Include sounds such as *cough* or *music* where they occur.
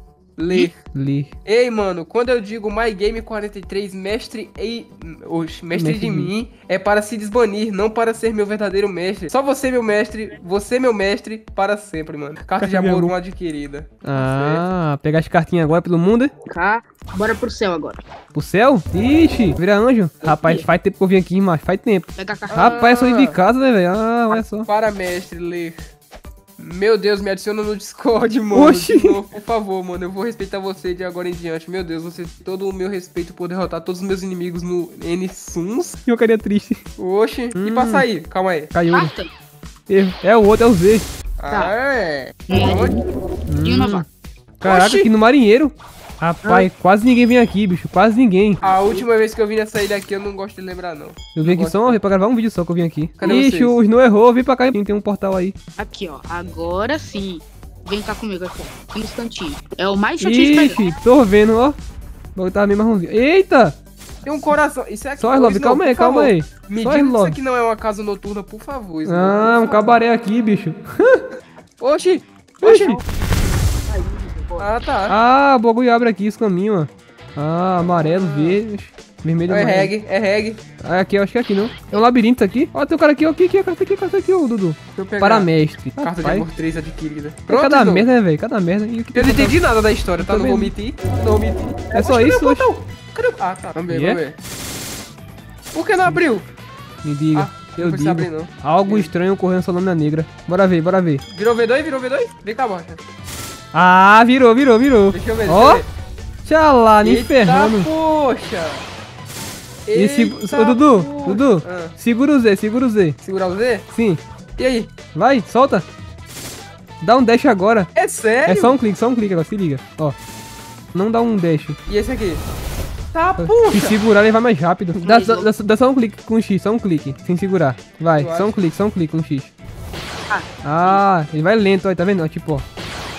Lê. Li. Ei, mano, quando eu digo My Game 43, mestre e. Oxe, mestre, Mestre de mim, é para se desbanir, não para ser meu verdadeiro mestre. Só você, meu mestre, você, meu mestre, para sempre, mano. Carta de de amor. 1 adquirida. Ah, pegar as cartinhas agora pelo mundo, é? Cá, bora pro céu agora. Pro céu? Ixi, vira anjo. Rapaz, faz tempo que eu vim aqui, mas faz tempo. Pega a carta. Rapaz, eu sou de casa, né, velho? Ah, olha só. Para, mestre, ler. Meu Deus, me adiciona no Discord, mano. Oxi. Novo, por favor, mano. Eu vou respeitar você de agora em diante. Meu Deus, você tem todo o meu respeito por derrotar todos os meus inimigos no N-Suns. E uma carinha triste. Oxi. E Hum. pra sair? Calma aí. Caiu. Carta. Erro. É o outro, é o Z. Tá. Ah, é. Hum. Caraca, Oxi. aqui no marinheiro. Rapaz, quase ninguém vem aqui, bicho. Quase ninguém. A última vez que eu vim nessa ilha aqui, eu não gosto de lembrar, não. Eu vim aqui só pra gravar um vídeo só que eu vim aqui. Cadê Ixi, vocês? o Snow errou. Vem pra cá. Tem um portal aí. Aqui, ó. Agora sim. Vem cá comigo aqui, ó. Um instantinho. É o mais chatinho. Ixi, tô vendo, ó. O bagulho tava meio marronzinho. Eita! Tem um coração. Isso é aqui. Só Snow, calma aí, calma aí. Me Só diga que isso aqui não é uma casa noturna, por favor, Snow. Ah, um cabaré aqui, bicho. *laughs* Oxi. Oxi. Oxi. Ah, tá. Ah, o bagulho abre aqui esse caminho, ó. Ah, amarelo, verde, vermelho, é amarelo. reggae, é reggae. Ah, aqui, eu acho que é aqui, não. É um labirinto aqui. Ó, tem um cara aqui, ó. Aqui, aqui, carta aqui, carta aqui, ó, Dudu. Paramestre. Carta de Rapaz, amor 3 adquirida. é Pronto, cada Snow. merda, né, velho? Cada merda. E aqui Eu não entendi nada da história, tá? Não Também vou não. mentir. Não vou mentir. É só Oxi, cadê isso, o? Cadê o... Ah, tá. Vamos ver, é? vamos ver. Por que não abriu? Me diga. Ah, Eu não digo. abrir, não. Algo estranho ocorreu na sua lâmina negra. Bora ver, bora ver. Virou V2? Virou V2? Vem cá, Borja. Ah, virou, virou, virou. Deixa eu ver. Ó, deixa tchalá, nem Eita, ferrando. poxa. E se... Eita, Ô, Dudu, poxa. Dudu, Ah, segura o Z, segura o Z. segurar o Z? Sim, E aí? vai, solta. Dá um dash agora. É sério? É só um clique, só um clique agora, se liga. Ó, não dá um dash. E esse aqui? Tá, Se puxa. segurar, ele vai mais rápido. Dá, dá, dá só um clique com X, só um clique, sem segurar. Vai, só um clique, só um clique com X. Ah. Ah, ele vai lento, ó, tá vendo? Ó, Tipo, ó.